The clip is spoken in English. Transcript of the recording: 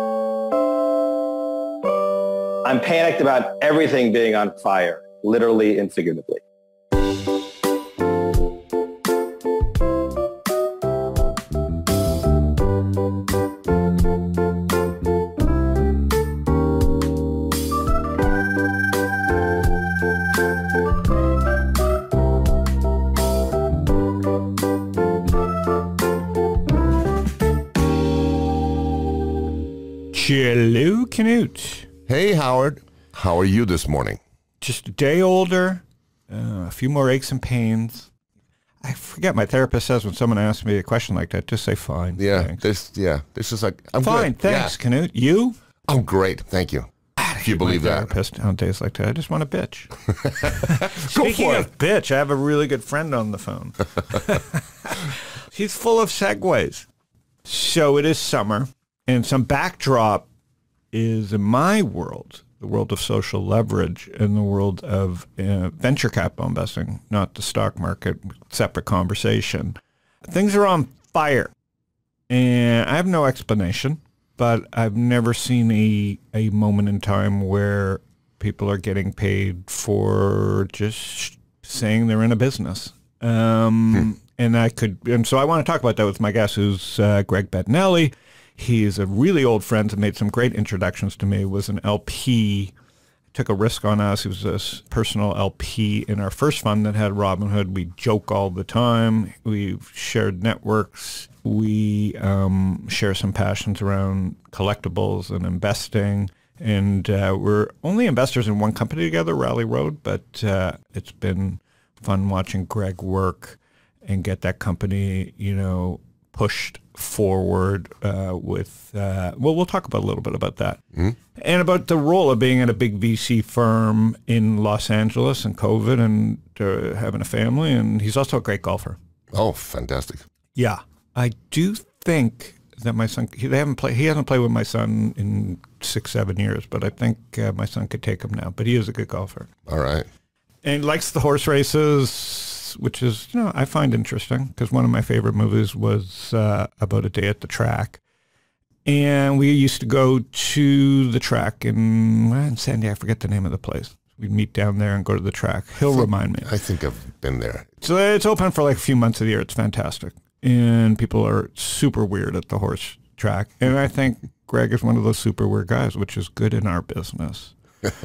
I'm panicked about everything being on fire, literally and figuratively. Howard. How are you this morning? Just a day older, uh, a few more aches and pains. I forget. My therapist says when someone asks me a question like that, just say fine. Yeah, thanks. this yeah, this is like I'm fine. good. Thanks, Yeah. Knut. You? I'm great. Thank you. If you believe that. therapist on days like that. I just want to bitch. Speaking of it. bitch, I have a really good friend on the phone. He's full of segues. So it is summer, and some backdrop is in my world, the world of social leverage and the world of uh, venture capital investing, not the stock market, separate conversation. Things are on fire, and I have no explanation, but I've never seen a, a moment in time where people are getting paid for just saying they're in a business. Um, And I could, and so I want to talk about that with my guest, who's uh, Greg Bettinelli. He's a really old friend and made some great introductions to me. Was an LP, took a risk on us. He was a personal LP in our first fund that had Robinhood. We joke all the time. We've shared networks. We um, share some passions around collectibles and investing. And uh, we're only investors in one company together, Rally Road, but uh, it's been fun watching Greg work and get that company, you know, pushed forward uh, with. Uh, well, we'll talk about a little bit about that, and about the role of being at a big VC firm in Los Angeles and COVID and uh, having a family. And he's also a great golfer. Oh, fantastic. Yeah, I do think that my son. He, they haven't played. He hasn't played with my son in six, seven years, but I think uh, my son could take him now. But he is a good golfer All right. and likes the horse races, which is you know I find interesting because one of my favorite movies was uh, about a day at the track, and we used to go to the track in, well, in Sandy. I forget the name of the place. We'd meet down there and go to the track. He'll remind me. I think I've been there. So it's open for like a few months of the year. It's fantastic, and people are super weird at the horse track. And I think Greg is one of those super weird guys, which is good in our business.